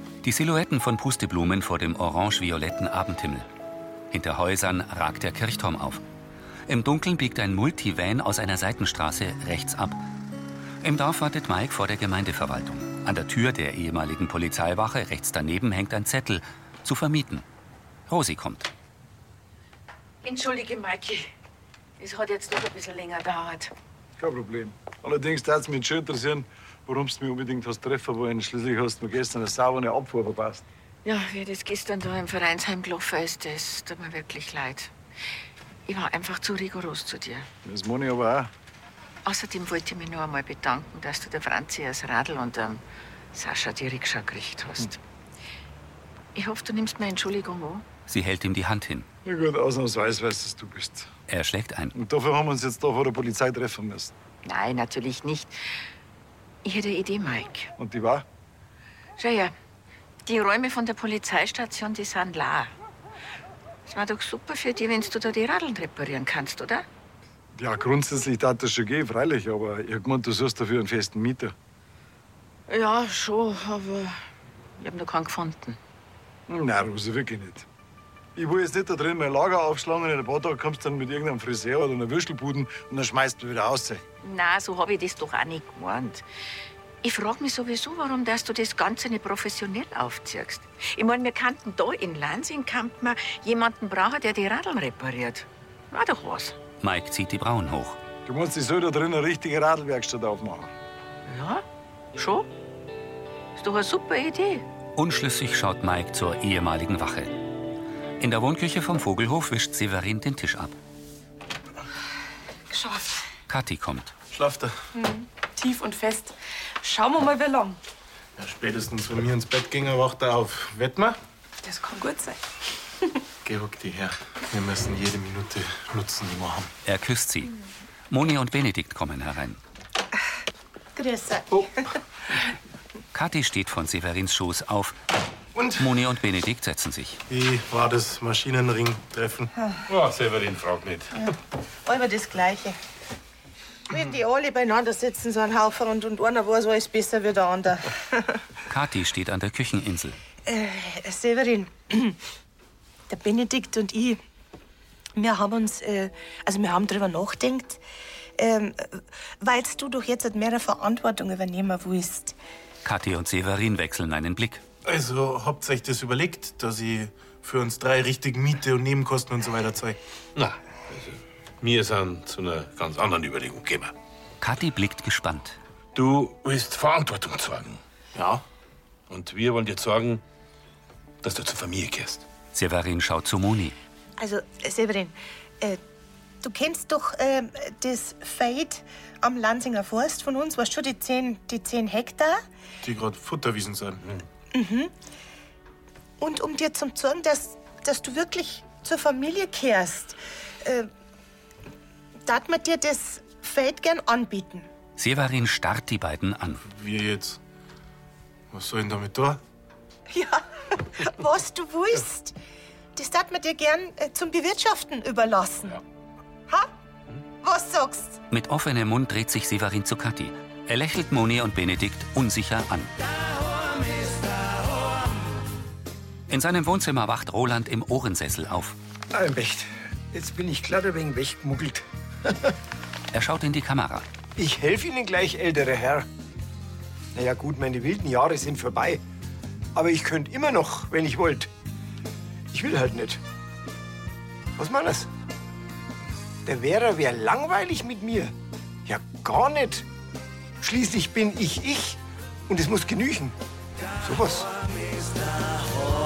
Die Silhouetten von Pusteblumen vor dem orange-violetten Abendhimmel. Hinter Häusern ragt der Kirchturm auf. Im Dunkeln biegt ein Multivan aus einer Seitenstraße rechts ab. Im Dorf wartet Mike vor der Gemeindeverwaltung. An der Tür der ehemaligen Polizeiwache rechts daneben hängt ein Zettel. Zu vermieten. Rosi kommt. Entschuldige, Maiki. Es hat jetzt doch ein bisschen länger gedauert. Kein Problem. Allerdings darf es mich schon interessieren, warum du mich unbedingt hast treffen wollen. Schließlich hast du mir gestern eine saubere Abfuhr verpasst. Ja, wie das gestern da im Vereinsheim gelaufen ist, das tut mir wirklich leid. Ich war einfach zu rigoros zu dir. Das Moni aber auch. Außerdem wollte ich mich nur einmal bedanken, dass du der Franzi als Radl und dem Sascha die Rikscha gekriegt hast. Ich hoffe, du nimmst meine Entschuldigung an. Sie hält ihm die Hand hin. Na gut, ausnahmsweise weißt dass du bist. Er schlägt ein. Und dafür haben wir uns jetzt da vor der Polizei treffen müssen. Nein, natürlich nicht. Ich hätte eine Idee, Mike. Und die war? Schau her, die Räume von der Polizeistation, die sind la. Es war doch super für dich, wenn du da die Radeln reparieren kannst, oder? Ja, grundsätzlich tat das schon gehen, freilich. Aber ich hab gemeint, du suchst dafür einen festen Mieter. Ja, schon, aber Ich hab noch keinen gefunden. Na, Rosi, wirklich nicht. Ich will jetzt nicht da drin mein Lager aufschlagen und in ein paar Tagen kommst du dann mit irgendeinem Friseur oder einer Würstelbuden und dann schmeißt du mich wieder aus. Na, so habe ich das doch auch nicht gemeint. Ich frage mich sowieso, warum dass du das Ganze nicht professionell aufziehst. Ich meine, wir kannten da in Lansing kannten wir jemanden brauchen, der die Radeln repariert. War doch was. Mike zieht die Brauen hoch. Du musst dich so da drin eine richtige Radlwerkstatt aufmachen. Ja, schon. Ist doch eine super Idee. Unschlüssig schaut Mike zur ehemaligen Wache. In der Wohnküche vom Vogelhof wischt Severin den Tisch ab. Geschafft. Kathi kommt. Schlaft er. Hm. Tief und fest. Schauen wir mal, wie lang. Ja, spätestens, wenn wir ins Bett gingen, wacht er auf. Wetten wir? Das kann gut sein. Geh hock die her. Wir müssen jede Minute nutzen, die wir haben. Er küsst sie. Moni und Benedikt kommen herein. Grüß euch. Kathi steht von Severins Schoß auf. Und? Moni und Benedikt setzen sich. Wie war das Maschinenring-Treffen? Ja, Ah, Severin fragt nicht. Immer das Gleiche. Wenn die alle beieinander sitzen, so ein Haufen, und, und einer weiß alles besser wie der andere. Kathi steht an der Kücheninsel. Äh, Severin, der Benedikt und ich, wir haben uns, äh, also wir haben drüber nachgedacht, ähm, weil du doch jetzt mehr Verantwortung übernehmen willst. Kathi und Severin wechseln einen Blick. Also, habt ihr euch das überlegt, dass ich für uns drei richtig Miete und Nebenkosten und so weiter zeige? Na, Wir sind zu einer ganz anderen Überlegung gekommen. Kathi blickt gespannt. Du willst Verantwortung zeigen. Ja. Und wir wollen dir sagen, dass du zur Familie gehst. Severin schaut zu Moni. Also, Severin, äh, du kennst doch ähm, das Feld am Lansinger Forst von uns, weißt schon, die 10, die 10 Hektar. Die gerade Futterwiesen sind. Hm. Mhm. Und um dir zu zeigen, dass, dass du wirklich zur Familie kehrst, äh, darf man dir das Feld gern anbieten. Severin starrt die beiden an. Wir jetzt. Was soll denn damit da? Ja, was du willst. Das darf man dir gern äh, zum Bewirtschaften überlassen. Ha? Was sagst Mit offenem Mund dreht sich Severin zu Kathi. Er lächelt Moni und Benedikt unsicher an. In seinem Wohnzimmer wacht Roland im Ohrensessel auf. Albecht, jetzt bin ich glatt ein wenig weggemuggelt. Er schaut in die Kamera. Ich helfe Ihnen gleich, älterer Herr. Na ja, gut, meine wilden Jahre sind vorbei. Aber ich könnte immer noch, wenn ich wollte. Ich will halt nicht. Was meinst du? Der Vera wäre langweilig mit mir. Ja, gar nicht. Schließlich bin ich ich. Und es muss genügen. Sowas.